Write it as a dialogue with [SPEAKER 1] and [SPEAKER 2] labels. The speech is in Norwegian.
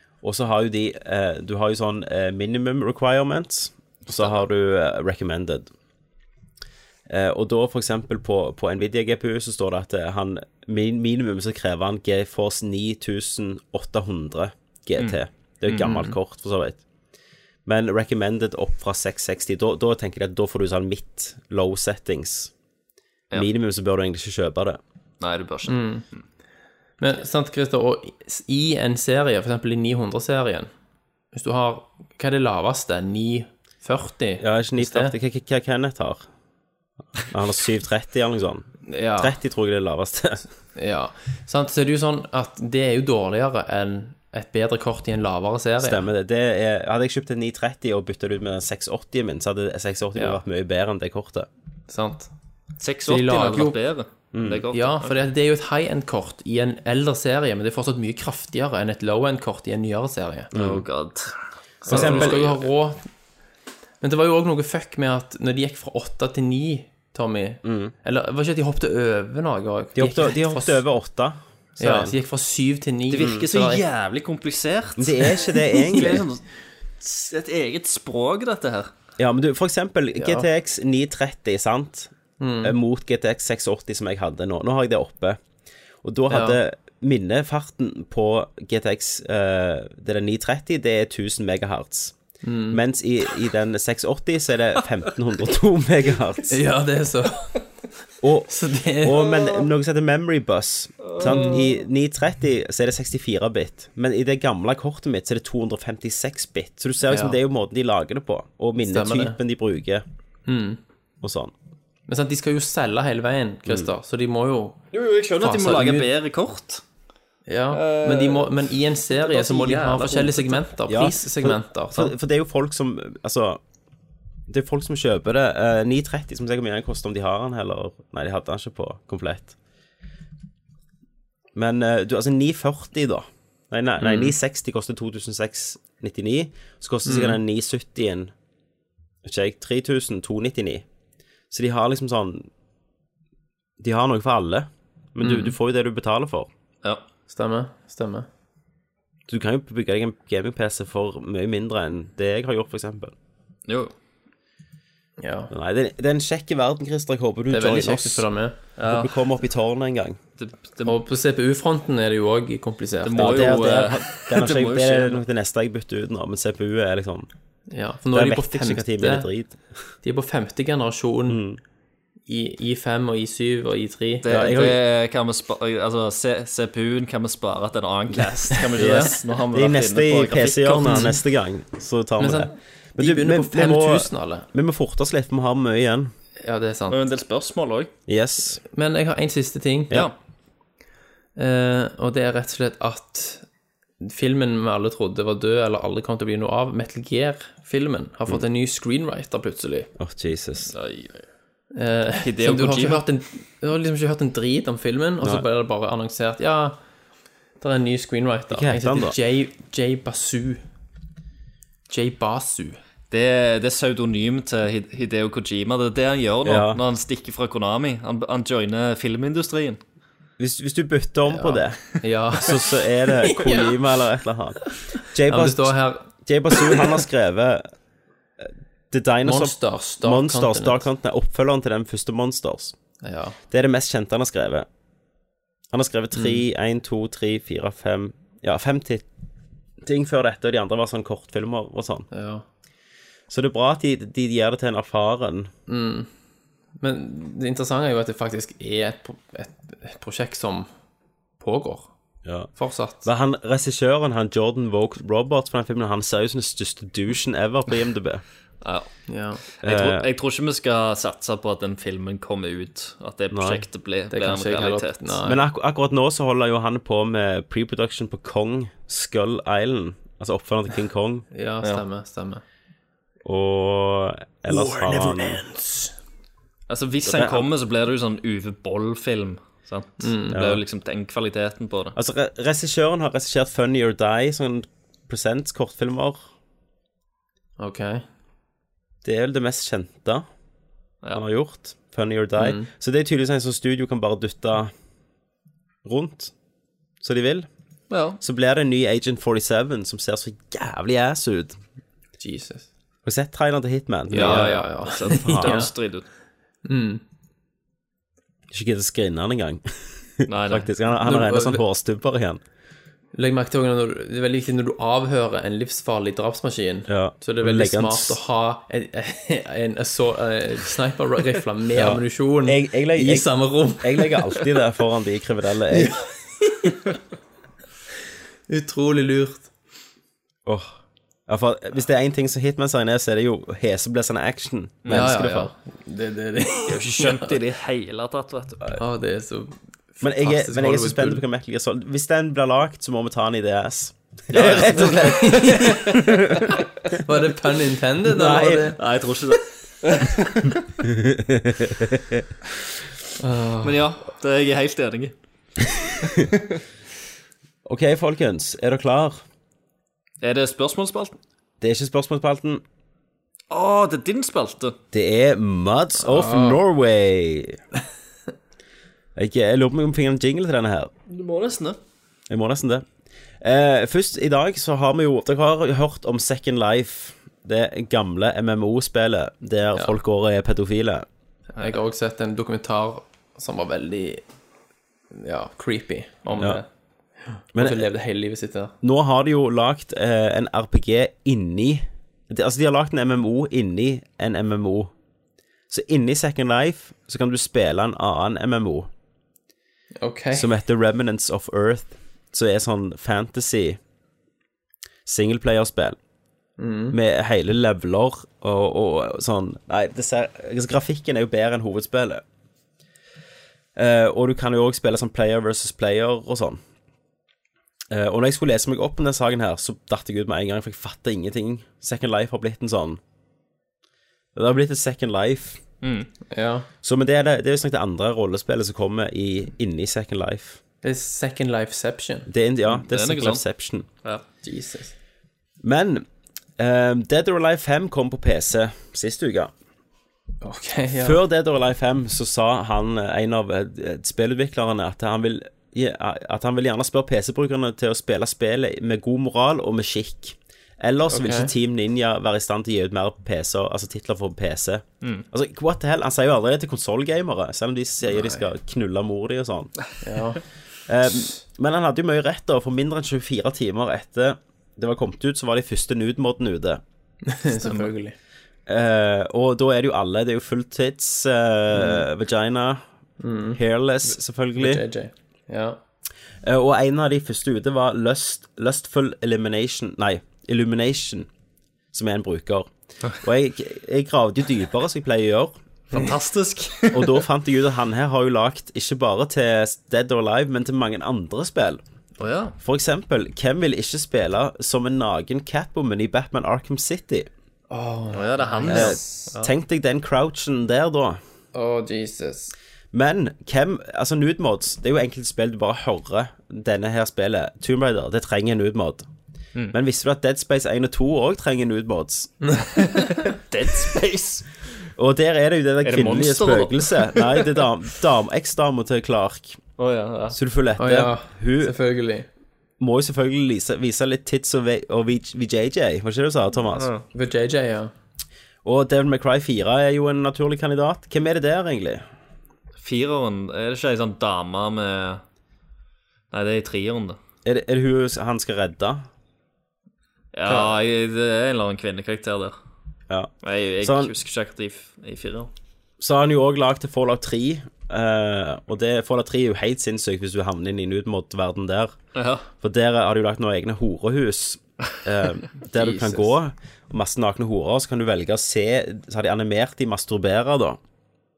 [SPEAKER 1] Og så har jo de eh, Du har jo sånn eh, minimum requirements, og så har du eh, recommended. Eh, og da for eksempel på, på Nvidia GPU så står det at eh, han min, minimum så krever han GeForce 9800 GT. Det er jo et gammelt kort, for så vidt. Men recommended opp fra 660, da, da tenker jeg at da får du sånn midt low settings. Minimum så bør du egentlig ikke kjøpe det.
[SPEAKER 2] Nei, du bør ikke.
[SPEAKER 3] Men sant, Christer, og i en serie, f.eks. i 900-serien Hvis du har Hva er det laveste? 940?
[SPEAKER 1] Ja, ikke
[SPEAKER 3] Hvis det-
[SPEAKER 1] 940. Hva- Hva hva Kenneth har? Han har 7,30 eller noe sånt.
[SPEAKER 3] Ja,
[SPEAKER 1] 30 tror jeg det er det laveste.
[SPEAKER 3] ja. Sant? Så er det jo sånn at det er jo dårligere enn et bedre kort i en lavere serie.
[SPEAKER 1] Stemmer det. det er, hadde jeg kjøpt en 9,30 og bytta det ut med den 680 min, så hadde 680
[SPEAKER 3] Ja.
[SPEAKER 1] vært mye bedre enn det kortet.
[SPEAKER 3] Sant?
[SPEAKER 2] 86
[SPEAKER 3] lager
[SPEAKER 2] hadde
[SPEAKER 3] jo-
[SPEAKER 2] vært bedre. Det er godt.
[SPEAKER 3] Ja, for det, det er jo et high-end-kort i en eldre serie, men det er fortsatt mye kraftigere enn et low-end-kort i en nyere serie.
[SPEAKER 2] Oh god.
[SPEAKER 3] For
[SPEAKER 1] eksempel-
[SPEAKER 3] skal jo ha råd Men det var jo òg noe fuck med at når de gikk fra åtte til ni, Tommy Eller var ikke at de hoppet over noe? også?
[SPEAKER 1] Mm. De hoppet,
[SPEAKER 3] gikk
[SPEAKER 1] de
[SPEAKER 3] rett
[SPEAKER 1] hoppet
[SPEAKER 3] fra-
[SPEAKER 1] over 8. Så
[SPEAKER 3] Ja, de gikk fra syv til ni.
[SPEAKER 2] Det virker så jævlig komplisert.
[SPEAKER 1] det er ikke det,
[SPEAKER 2] Det
[SPEAKER 1] egentlig.
[SPEAKER 2] er sånn et eget språk, dette her.
[SPEAKER 1] Ja, men du, for eksempel GTX 930, sant? Eh, Mot GTX 680 som jeg hadde nå. Nå har jeg det oppe. Og da hadde minnefarten på GTX eh, det er 930, det er 1000 megahertz. Mens i, i den 680 så er det 1502 megahertz.
[SPEAKER 3] Ja, det er så
[SPEAKER 1] Og,
[SPEAKER 3] Så det er
[SPEAKER 1] og men, noe som heter memory bus. Sant? I 930 så er det 64 bit, men i det gamle kortet mitt så er det 256 bit. Så du ser liksom
[SPEAKER 3] Ja.
[SPEAKER 1] det er jo måten de lager det på, og minnetypen de bruker, og sånn.
[SPEAKER 3] Men sant, de skal jo selge hele veien,
[SPEAKER 1] Mm.
[SPEAKER 3] Christer, så de må jo
[SPEAKER 2] Jo, jo, jeg skjønner at de må
[SPEAKER 3] Faser
[SPEAKER 2] lage
[SPEAKER 3] ut.
[SPEAKER 2] bedre kort.
[SPEAKER 3] Ja, men, de må, men i en serie så må de ha
[SPEAKER 2] jævla
[SPEAKER 3] forskjellige segmenter,
[SPEAKER 1] Ja,
[SPEAKER 3] prissegmenter.
[SPEAKER 1] For,
[SPEAKER 3] sant?
[SPEAKER 1] for det er jo folk som Altså, det er folk som kjøper det. eh, 930 som sikkert mye den koster om de har den heller. Nei, de hadde den ikke på komplett. Men eh, du, altså 940, da. Nei, nei, nei 960 koster 2699. Så koster sikkert den 970-en vet ikke jeg, 3299. Så de har liksom sånn De har noe for alle, men du, du får jo det du betaler for.
[SPEAKER 2] Ja.
[SPEAKER 3] Stemmer. Stemmer.
[SPEAKER 1] Du kan jo bygge deg en gaming-PC for mye mindre enn det jeg har gjort, for eksempel.
[SPEAKER 2] Jo.
[SPEAKER 3] Ja.
[SPEAKER 1] Nei, det, det er en kjekk verden, Christer. Jeg håper du
[SPEAKER 3] Det er veldig
[SPEAKER 1] joiner
[SPEAKER 3] kjekt
[SPEAKER 1] oss.
[SPEAKER 3] å følge med.
[SPEAKER 1] Håper du kommer opp i tårnet en gang.
[SPEAKER 2] Det, det,
[SPEAKER 3] Og på CPU-fronten er det jo òg komplisert.
[SPEAKER 2] må
[SPEAKER 1] Ja, det,
[SPEAKER 2] jo
[SPEAKER 1] det,
[SPEAKER 2] eh,
[SPEAKER 1] det, er nok
[SPEAKER 2] det
[SPEAKER 1] ikke-
[SPEAKER 2] må jo
[SPEAKER 1] det er
[SPEAKER 2] skje.
[SPEAKER 1] nok det neste jeg bytter ut nå, men CPU er liksom
[SPEAKER 3] Ja, for nå
[SPEAKER 1] Der
[SPEAKER 3] er de på
[SPEAKER 1] vet jeg ikke hva tid det er
[SPEAKER 3] femte,
[SPEAKER 1] drit.
[SPEAKER 3] de er på femte generasjon
[SPEAKER 1] Mm.
[SPEAKER 3] i I5 og I7 og I3.
[SPEAKER 2] Det,
[SPEAKER 1] jeg har-
[SPEAKER 2] det kan vi spare Altså, C- CPU-en kan vi spare til en annen cast. Kan vi ikke
[SPEAKER 1] Ja.
[SPEAKER 2] det? Nå har vi
[SPEAKER 1] Det er
[SPEAKER 2] vært
[SPEAKER 1] neste i
[SPEAKER 2] inne på
[SPEAKER 1] PC-hjørnet
[SPEAKER 2] grafikkort.
[SPEAKER 1] neste gang, så tar vi
[SPEAKER 3] Men
[SPEAKER 1] det.
[SPEAKER 3] sant,
[SPEAKER 1] Men
[SPEAKER 3] de
[SPEAKER 1] du,
[SPEAKER 3] begynner
[SPEAKER 1] vi-
[SPEAKER 3] på
[SPEAKER 1] vi må-
[SPEAKER 3] 5000 alle.
[SPEAKER 1] Vi må forte oss litt, vi har mye igjen.
[SPEAKER 3] Ja, det er
[SPEAKER 2] Det
[SPEAKER 3] sant.
[SPEAKER 2] er jo en del spørsmål òg.
[SPEAKER 1] Yes.
[SPEAKER 3] Men jeg har en siste ting,
[SPEAKER 2] Ja.
[SPEAKER 3] eh, og det er rett og slett at filmen vi alle trodde var død, eller alle kom til å bli noe av, Metal Gear-filmen, har
[SPEAKER 1] Mm.
[SPEAKER 3] fått en ny screenwriter plutselig.
[SPEAKER 1] Åh, Jesus.
[SPEAKER 2] Hideo
[SPEAKER 3] Så du har ikke
[SPEAKER 2] Kojima.
[SPEAKER 3] hørt en, du har liksom ikke hørt en drit om filmen, og så
[SPEAKER 1] Nei.
[SPEAKER 3] ble det bare annonsert Ja, det er en ny screenwriter.
[SPEAKER 1] Hva heter han da?
[SPEAKER 3] J, J. Basu. J. Basu.
[SPEAKER 2] Det, det er pseudonym til Hid- Hideo Kojima. Det er det han gjør nå,
[SPEAKER 1] Ja.
[SPEAKER 2] når han stikker fra Konami. Han, han joiner filmindustrien.
[SPEAKER 1] Hvis, hvis du bytter om på det,
[SPEAKER 3] Ja.
[SPEAKER 1] så, så er det Kolima eller et eller annet. Jay
[SPEAKER 3] men det står
[SPEAKER 1] Bas-
[SPEAKER 3] her
[SPEAKER 1] Jay Basu, han har skrevet eh, The Dinosaur
[SPEAKER 3] Monsters. Dark
[SPEAKER 1] Monsters,
[SPEAKER 3] Continent.
[SPEAKER 1] Dark Continent, oppfølgeren til den første Monsters.
[SPEAKER 3] Ja.
[SPEAKER 1] Det er det mest kjente han har skrevet. Han har skrevet 3, 1, 2, 3, 4, 5 Ja, 50 ting før dette, og de andre var sånn kortfilmer og sånn.
[SPEAKER 3] ja.
[SPEAKER 1] Så det er bra at de, de gir det til en erfaren.
[SPEAKER 3] Men det interessante er jo at det faktisk er et, pro- et, et prosjekt som pågår
[SPEAKER 1] Ja.
[SPEAKER 3] fortsatt.
[SPEAKER 1] Men han, Regissøren, han Jordan Vogt Roberts, på den filmen, han ser ut som den største douchen ever på IMDb.
[SPEAKER 3] Ja.
[SPEAKER 2] Jeg tror,
[SPEAKER 1] Eh.
[SPEAKER 2] jeg tror ikke vi skal satse på at den filmen kommer ut. At det prosjektet blir,
[SPEAKER 3] Det
[SPEAKER 2] blir en
[SPEAKER 3] kan ikke jeg heller-
[SPEAKER 2] realitet.
[SPEAKER 3] Nei.
[SPEAKER 1] Men ak akkurat nå så holder jo han på med pre-production på Kong Skull Island. Altså oppfølgeren til King Kong.
[SPEAKER 3] ja, stemmer. stemmer.
[SPEAKER 1] Og ellers har han
[SPEAKER 2] Altså, hvis den kommer, så blir det jo sånn Uwe Boll-film. Sant? det blir jo liksom den kvaliteten på det.
[SPEAKER 1] Altså, re- regissøren har regissert Funny or Die, sånn presents kortfilmer.
[SPEAKER 3] OK.
[SPEAKER 1] Det er vel det mest kjente han har gjort. Funny or Die.
[SPEAKER 3] Mm.
[SPEAKER 1] Så det er tydeligvis en sånn studio kan bare dytte rundt som de vil.
[SPEAKER 2] Ja.
[SPEAKER 1] Så blir det en ny Agent 47 som ser så jævlig ass ut.
[SPEAKER 3] Jesus.
[SPEAKER 1] Har du sett traileren til Hitman?
[SPEAKER 3] Ja, ja, ja.
[SPEAKER 2] Dødsdrit ut.
[SPEAKER 1] Ikke gidd å skrinne han engang.
[SPEAKER 2] Nei, nei.
[SPEAKER 1] Faktisk, han, han har rene sånn hårstubber igjen.
[SPEAKER 3] Legg merke til også når, du- Det er veldig viktig når du avhører en livsfarlig drapsmaskin.
[SPEAKER 1] Ja.
[SPEAKER 3] Så det er veldig
[SPEAKER 1] Legger han
[SPEAKER 3] smart å ha en, en, assault- eh, sniper-rifle med ammunisjon
[SPEAKER 1] Jeg, jeg, legger-
[SPEAKER 3] i
[SPEAKER 1] jeg,
[SPEAKER 3] samme rom.
[SPEAKER 1] jeg legger alltid det foran de kriminelle. Jeg,
[SPEAKER 3] Utrolig lurt.
[SPEAKER 1] åh. Ja, for Hvis det er én ting som Hitman-serien er, så er det jo heseblesende action. Vi
[SPEAKER 3] Ja,
[SPEAKER 1] elsker det
[SPEAKER 3] ja, ja.
[SPEAKER 1] for.
[SPEAKER 3] Det, det, det.
[SPEAKER 2] Ikke skjønt det i det hele tatt, vet du.
[SPEAKER 3] Å, det er så
[SPEAKER 1] Men jeg er,
[SPEAKER 3] Fantastisk
[SPEAKER 1] men jeg er
[SPEAKER 3] Hollywood
[SPEAKER 1] så spent
[SPEAKER 3] Bull.
[SPEAKER 1] på hva Metal Gear Solid Hvis den blir lagd, så må vi ta den i DS. Rett og slett.
[SPEAKER 3] Var det pun intended? eller
[SPEAKER 1] Nei.
[SPEAKER 3] var det-
[SPEAKER 2] Nei, jeg tror ikke det. Men ja, det er jeg helt enig i.
[SPEAKER 1] OK, folkens. Er dere klar?
[SPEAKER 2] Er det spørsmålsspalten?
[SPEAKER 1] Det er ikke spørsmålspalten.
[SPEAKER 2] Å, det er din spalte.
[SPEAKER 1] Det er Muds of Norway. Jeg, jeg lurer på om jeg finner en jingle til denne her.
[SPEAKER 2] Du må nesten det.
[SPEAKER 1] Jeg må nesten det. Eh, først i dag så har vi jo Dere har jo hørt om Second Life. Det gamle MMO-spillet der folk går og er pedofile.
[SPEAKER 3] Jeg har også sett en dokumentar som var veldig ja, creepy om
[SPEAKER 1] Ja.
[SPEAKER 3] det.
[SPEAKER 1] Men-
[SPEAKER 3] Men, som levde hele livet sitt der.
[SPEAKER 1] Nå har de jo lagd eh, en RPG inni de, Altså, de har lagd en MMO inni en MMO. Så inni Second Life så kan du spille en annen MMO
[SPEAKER 3] OK.
[SPEAKER 1] som heter Remnants of Earth, som er sånn fantasy singleplayerspill. Med hele leveler og, og sånn Nei, det ser, altså, grafikken er jo bedre enn hovedspillet. Eh, og du kan jo òg spille sånn player versus player og sånn. Eh, og når jeg skulle lese meg opp om denne saken her, så datt jeg ut med en gang, for jeg fatter ingenting. Second Life har blitt en sånn Det har blitt et Second Life.
[SPEAKER 3] ja.
[SPEAKER 1] Så men det er, det, det er jo snakk det andre rollespillet som kommer i, inni Second Life.
[SPEAKER 3] Det er Second Lifeception.
[SPEAKER 1] Det er, ja, det er
[SPEAKER 2] er
[SPEAKER 1] Second
[SPEAKER 2] noe
[SPEAKER 1] Life Seption.
[SPEAKER 3] Jesus.
[SPEAKER 1] Men ehm, Dead or Alive 5 kom på PC sist uke.
[SPEAKER 3] OK, ja.
[SPEAKER 1] Før Dead or Alive 5 så sa han, eh, en av eh, spillutviklerne at han vil ja, at han vil gjerne spørre PC-brukerne til å spille spillet med god moral og med skikk. Ellers vil
[SPEAKER 3] Ok.
[SPEAKER 1] ikke Team Ninja være i stand til å gi ut mer PC, altså titler for PC. Altså, what the hell? Han sier jo aldri det til konsollgamere, selv om de sier de skal knulle mor di og sånn.
[SPEAKER 3] Ja.
[SPEAKER 1] Eh, men han hadde jo mye rett, da. For mindre enn 24 timer etter det var kommet ut, så var de første nude-modene ute.
[SPEAKER 3] Selvfølgelig.
[SPEAKER 1] Eh, og da er det jo alle. Det er jo full tits, eh, vagina, hairless, selvfølgelig.
[SPEAKER 3] JJ. Ja.
[SPEAKER 1] Eh, og en av de første ute var Lust, Lustful Elimination Nei, Illumination, som er en bruker. Og jeg, jeg gravde jo dypere, som jeg pleier å gjøre.
[SPEAKER 2] Fantastisk.
[SPEAKER 1] Og da fant jeg ut at han her har jo lagd ikke bare til Dead or Alive, men til mange andre spill.
[SPEAKER 2] Å ja.
[SPEAKER 1] For eksempel, hvem vil ikke spille som en naken Catwoman i Batman Arkham City?
[SPEAKER 2] Å ja, det er han.
[SPEAKER 1] Eh, Tenk deg den crouchen der, da.
[SPEAKER 3] Oh, Jesus.
[SPEAKER 1] Men hvem Altså, nudemods Det er jo enkelte spill du bare hører denne her spillet. Tomb Raider, det trenger en nudemod. Men visste du at Dead Space 1 og 2 òg trenger nudemods?
[SPEAKER 2] Dead Space.
[SPEAKER 1] Og der er det jo det der
[SPEAKER 2] det
[SPEAKER 1] kvinnelige
[SPEAKER 2] monster, da?
[SPEAKER 1] spøkelset. Nei, det er dam, dam, eksdama til Clark.
[SPEAKER 2] Å ja, ja.
[SPEAKER 1] Så du følger
[SPEAKER 3] Å
[SPEAKER 1] etter.
[SPEAKER 3] ja,
[SPEAKER 1] Hun
[SPEAKER 3] selvfølgelig. og
[SPEAKER 1] må jo selvfølgelig vise, vise litt tits og, ve- og VJJ, var ikke det du sa, Thomas?
[SPEAKER 3] JJ, ja.
[SPEAKER 1] Og Devil May Cry 4 er jo en naturlig kandidat. Hvem er det der, egentlig?
[SPEAKER 2] Fireren. Er det ikke ei sånn dame med Nei, det er i treeren, det.
[SPEAKER 1] Er det, er det hun han skal redde?
[SPEAKER 2] Ja, jeg, det er en eller annen kvinnekarakter der.
[SPEAKER 1] Ja.
[SPEAKER 2] Jeg, jeg
[SPEAKER 1] Så han-
[SPEAKER 2] husker ikke akkurat i, f- i fireren.
[SPEAKER 1] Så har han jo òg lagd til Fallout 3. eh, og det, Fallout 3 er jo helt sinnssykt hvis du havner inn i nudemod-verden der.
[SPEAKER 2] Ja.
[SPEAKER 1] For der har de jo lagd noen egne horehus. eh, der du kan
[SPEAKER 3] Jesus.
[SPEAKER 1] gå, og masse nakne horer, så kan du velge å se Så har de animert de masturberer, da.